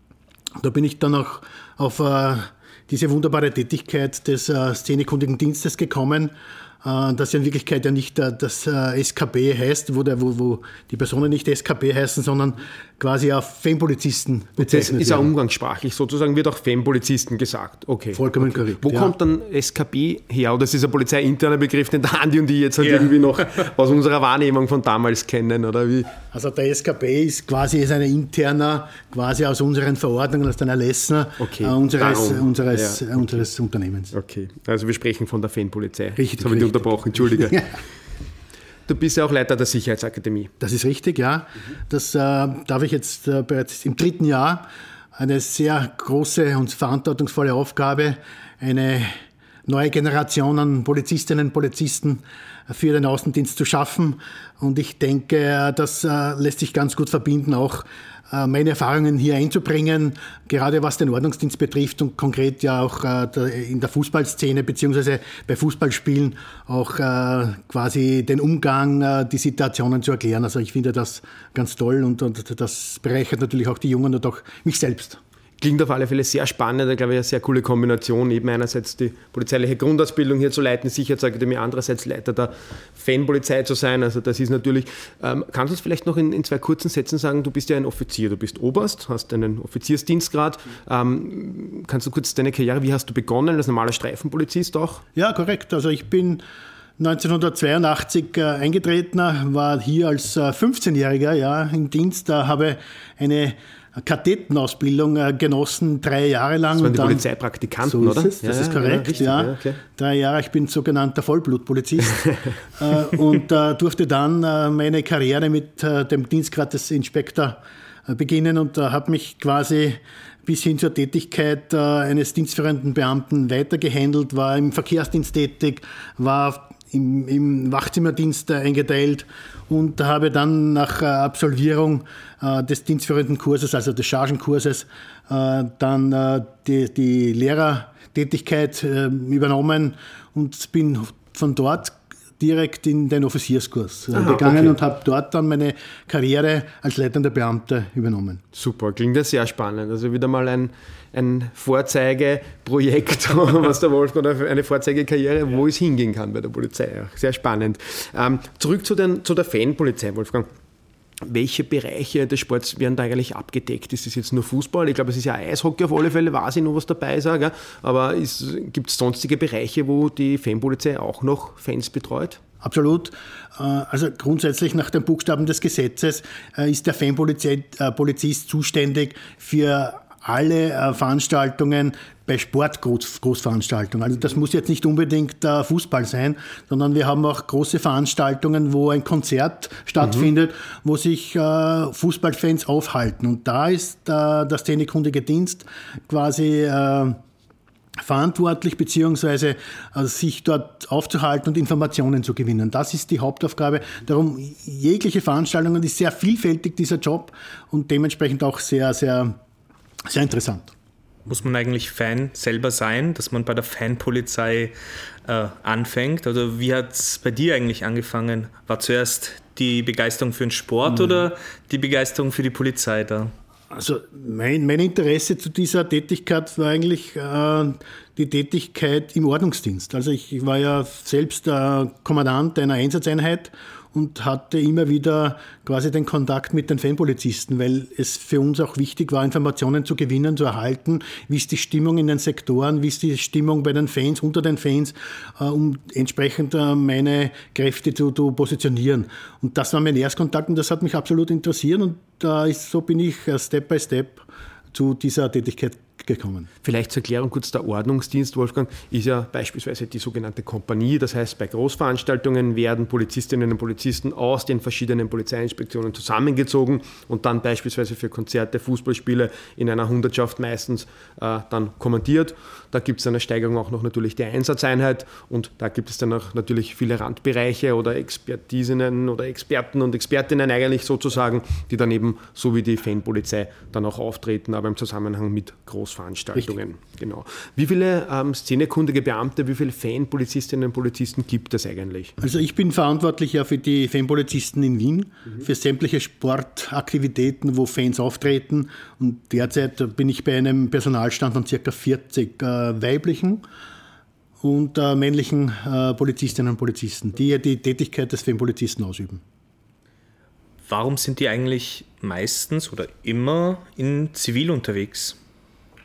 Da bin ich dann auch auf äh, diese wunderbare Tätigkeit des szenekundigen Dienstes gekommen äh, das ja in Wirklichkeit ja nicht äh, das äh, SKB heißt, wo, der, wo, wo die Personen nicht SKB heißen, sondern quasi auf Fempolizisten bezeichnet Das ist ja umgangssprachlich, sozusagen wird auch Fempolizisten gesagt. Okay. Vollkommen okay. korrekt. Wo ja. kommt dann SKB her? Oder ist das ein polizeiinterner Begriff, den der Andi und ich jetzt halt ja. irgendwie noch aus unserer Wahrnehmung von damals kennen, oder wie? Also der SKB ist quasi ist ein interner, quasi aus unseren Verordnungen, aus den Erlässen okay. äh, unseres, unseres, ja. okay. unseres Unternehmens. Okay, also wir sprechen von der Fanpolizei. Richtig. Jetzt habe ich dich unterbrochen, entschuldige. Du bist ja auch Leiter der Sicherheitsakademie. Das ist richtig, ja. Das äh, darf ich jetzt äh, bereits im dritten Jahr. Eine sehr große und verantwortungsvolle Aufgabe, eine neue Generation an Polizistinnen und Polizisten für den Außendienst zu schaffen. Und ich denke, das äh, lässt sich ganz gut verbinden, auch äh, meine Erfahrungen hier einzubringen, gerade was den Ordnungsdienst betrifft und konkret ja auch äh, in der Fußballszene beziehungsweise bei Fußballspielen auch äh, quasi den Umgang, die Situationen zu erklären. Also ich finde das ganz toll und, und das bereichert natürlich auch die Jungen und auch mich selbst. Klingt auf alle Fälle sehr spannend, glaube ich, eine sehr coole Kombination, eben einerseits die polizeiliche Grundausbildung hier zu leiten, Sicherheitsakademie, andererseits Leiter der Fanpolizei zu sein. Also das ist natürlich, ähm, kannst du uns vielleicht noch in, in, zwei kurzen Sätzen sagen, du bist ja ein Offizier, du bist Oberst, hast einen Offiziersdienstgrad. Ähm, kannst du kurz deine Karriere, wie hast du begonnen, als normaler Streifenpolizist auch? Ja, korrekt. Also ich bin 1982 äh, eingetreten, war hier als äh, 15-Jähriger ja, im Dienst, da habe eine Kadettenausbildung äh, genossen, drei Jahre lang. Das waren die dann, Polizeipraktikanten, so oder? Ist das ja, ist korrekt, ja. Richtig, ja. Okay. Drei Jahre, ich bin sogenannter Vollblutpolizist äh, und äh, durfte dann äh, meine Karriere mit äh, dem Dienstgrad des Inspektor äh, beginnen und habe mich quasi bis hin zur Tätigkeit eines dienstführenden Beamten weitergehandelt, war im Verkehrsdienst tätig, war im, im Wachzimmerdienst eingeteilt. Und habe dann nach äh, Absolvierung äh, des dienstführenden Kurses, also des Chargenkurses, äh, dann die, die Lehrertätigkeit übernommen und bin von dort direkt in den Offizierskurs Aha, gegangen okay. und habe dort dann meine Karriere als leitender Beamter übernommen. Super, klingt ja sehr spannend. Also wieder mal ein, ein Vorzeigeprojekt, was der Wolfgang oder eine Vorzeigekarriere, wo es hingehen kann bei der Polizei. Sehr spannend. Ähm, zurück zu, den, zu der Fanpolizei, Wolfgang. Welche Bereiche des Sports werden da eigentlich abgedeckt? Ist es jetzt nur Fußball? Ich glaube, es ist ja Eishockey auf alle Fälle, weiß ich noch, was dabei ist. Aber gibt es sonstige Bereiche, wo die Fanpolizei auch noch Fans betreut? Absolut. Äh, also grundsätzlich nach den Buchstaben des Gesetzes äh, ist der Fanpolizist äh, zuständig für alle äh, Veranstaltungen bei Sportgroßveranstaltungen. Also das muss jetzt nicht unbedingt äh, Fußball sein, sondern wir haben auch große Veranstaltungen, wo ein Konzert stattfindet, mhm. wo sich äh, Fußballfans aufhalten. Und da ist der Szenekundige Dienst quasi verantwortlich, beziehungsweise also sich dort aufzuhalten und Informationen zu gewinnen. Das ist die Hauptaufgabe. Darum, jegliche Veranstaltungen ist sehr vielfältig, dieser Job, und dementsprechend auch sehr, sehr, sehr interessant. Muss man eigentlich Fan selber sein, dass man bei der Fanpolizei äh, anfängt? Oder wie hat es bei dir eigentlich angefangen? War zuerst die Begeisterung für den Sport mhm. oder die Begeisterung für die Polizei da? Also mein, mein Interesse zu dieser Tätigkeit war eigentlich äh, die Tätigkeit im Ordnungsdienst. Also ich, ich war ja selbst äh, Kommandant einer Einsatzeinheit und hatte immer wieder quasi den Kontakt mit den Fanpolizisten, weil es für uns auch wichtig war, Informationen zu gewinnen, zu erhalten, wie ist die Stimmung in den Sektoren, wie ist die Stimmung bei den Fans, unter den Fans, äh, um entsprechend äh, meine Kräfte zu, zu, positionieren. Und das war mein Erstkontakt und das hat mich absolut interessiert und äh, so bin ich Step by Step zu dieser Tätigkeit gekommen. Vielleicht zur Erklärung kurz, der Ordnungsdienst, Wolfgang, ist ja beispielsweise die sogenannte Kompanie. Das heißt, bei Großveranstaltungen werden Polizistinnen und Polizisten aus den verschiedenen Polizeiinspektionen zusammengezogen und dann beispielsweise für Konzerte, Fußballspiele in einer Hundertschaft meistens äh, dann kommandiert. Da gibt es eine Steigerung auch noch natürlich der Einsatzeinheit und da gibt es dann auch natürlich viele Randbereiche oder Expertisinnen oder Experten und Expertinnen eigentlich sozusagen, die dann eben so wie die Fanpolizei dann auch auftreten, aber im Zusammenhang mit Großveranstaltungen. Richtig. Genau. Wie viele ähm, szenekundige Beamte, wie viele Fanpolizistinnen und Polizisten gibt es eigentlich? Also ich bin verantwortlich ja für die Fanpolizisten in Wien, mhm. für sämtliche Sportaktivitäten, wo Fans auftreten und derzeit bin ich bei einem Personalstand von ca. 40 äh, weiblichen und äh, männlichen äh, Polizistinnen und Polizisten, die die Tätigkeit des Fanpolizisten ausüben. Warum sind die eigentlich meistens oder immer in Zivil unterwegs?